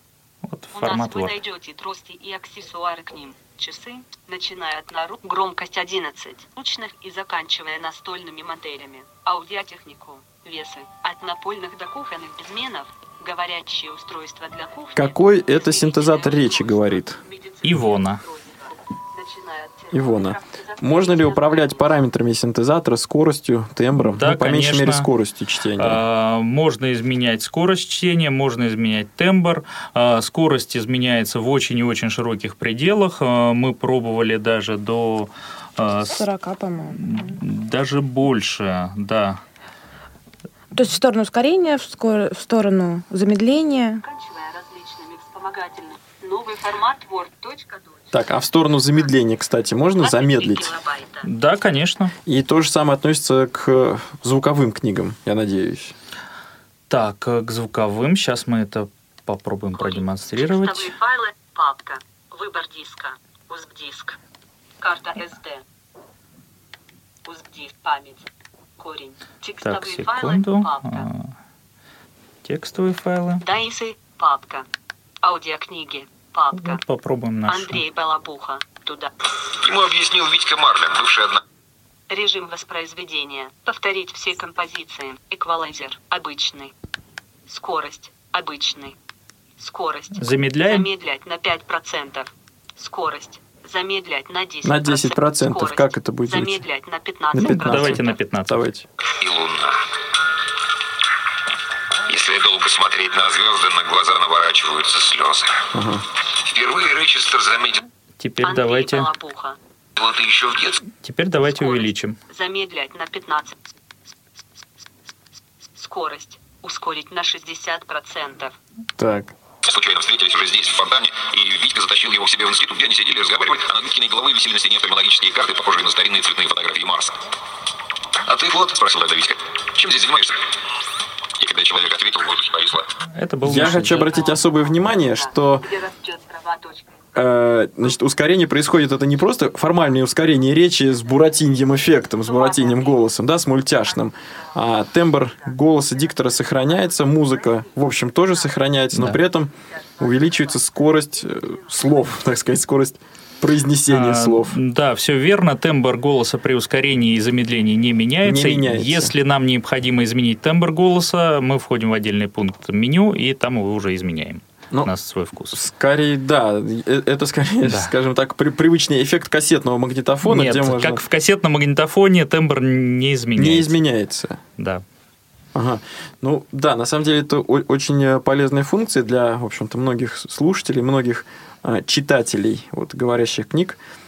Вот У формат нас вы Word. найдете трости и аксессуары к ним. Часы, начиная от нару, громкость 11, ручных и заканчивая настольными моделями. Аудиотехнику, весы, от напольных до кухонных безменов, говорящие устройства для кухни. Какой это синтезатор речи говорит? Ивона. Ивона. Можно ли управлять параметрами синтезатора, скоростью, тембром? Да, ну, по меньшей мере, конечно. скоростью чтения. А, Можно изменять скорость чтения, можно изменять тембр. А, Скорость изменяется в очень и очень широких пределах. А, Мы пробовали даже до а, с- 40, по-моему. даже больше, да. То есть в сторону ускорения, в, скор- в сторону замедления. Заканчивая различными вспомогательными. Новый формат Word.docx. Так, а в сторону замедления, кстати, можно 23 замедлить? Да, конечно. И то же самое относится к звуковым книгам, я надеюсь. Так, э, к звуковым. Сейчас мы это попробуем продемонстрировать. Текстовые файлы, папка, выбор диска, USB-диск, карта SD, USB-диск, память, корень, Так, текстовые файлы, секунду. папка, А, Текстовые файлы. Дайсы, папка, аудиокниги, папка, Вот попробуем наш. Андрей Балабуха, туда. Ему объяснил Витька Марлин, бывший одна... Режим воспроизведения. Повторить все композиции. Эквалайзер. Обычный. Скорость. Обычный. Скорость. Замедляем? Замедлять на 5%. Скорость. Замедлять на 10%. На 10%. Скорость. Как это будет? Замедлять на 15%. На 15. Давайте на 15. Давайте. И луна. Если долго смотреть на звезды, на глаза наворачиваются слезы. Впервые Ричестер заметил Теперь Андрей давайте, Балабуха. это еще в детстве. теперь давайте Скорость. увеличим. Замедлять на 15. Скорость. Ускорить на 60%. Так. Случайно встретились уже здесь, в фонтане, и Витька затащил его к себе в институт, где они сидели и разговаривали, а над Витькиной головой висели на стене офтальмологические карты, похожие на старинные цветные фотографии Марса. «А ты, Флот?» – спросил тогда Витька. «Чем здесь занимаешься?» Когда человек ответил, в воздухе повисло. Это был Я хочу обратить особое внимание, что э, значит, ускорение происходит это не просто формальное ускорение речи с буратиньим эффектом, с буратиньим голосом, да, с мультяшным, а тембр голоса диктора сохраняется, музыка, в общем, тоже сохраняется, но Да. при этом увеличивается скорость э, слов, так сказать, скорость произнесения А, слов. Да, все верно. Тембр голоса при ускорении и замедлении не меняется. Не меняется. Если нам необходимо изменить тембр голоса, мы входим в отдельный пункт меню, и там его уже изменяем Ну, на свой вкус. Скорее, да, э, это скорее, Да. скажем так, при- привычный эффект кассетного магнитофона, Нет, где можно... как в кассетном магнитофоне тембр не изменяется. не изменяется. Да. Ага. Ну да, на самом деле это очень э, полезная функция для, в общем-то, многих слушателей, многих а, читателей вот, говорящих книг.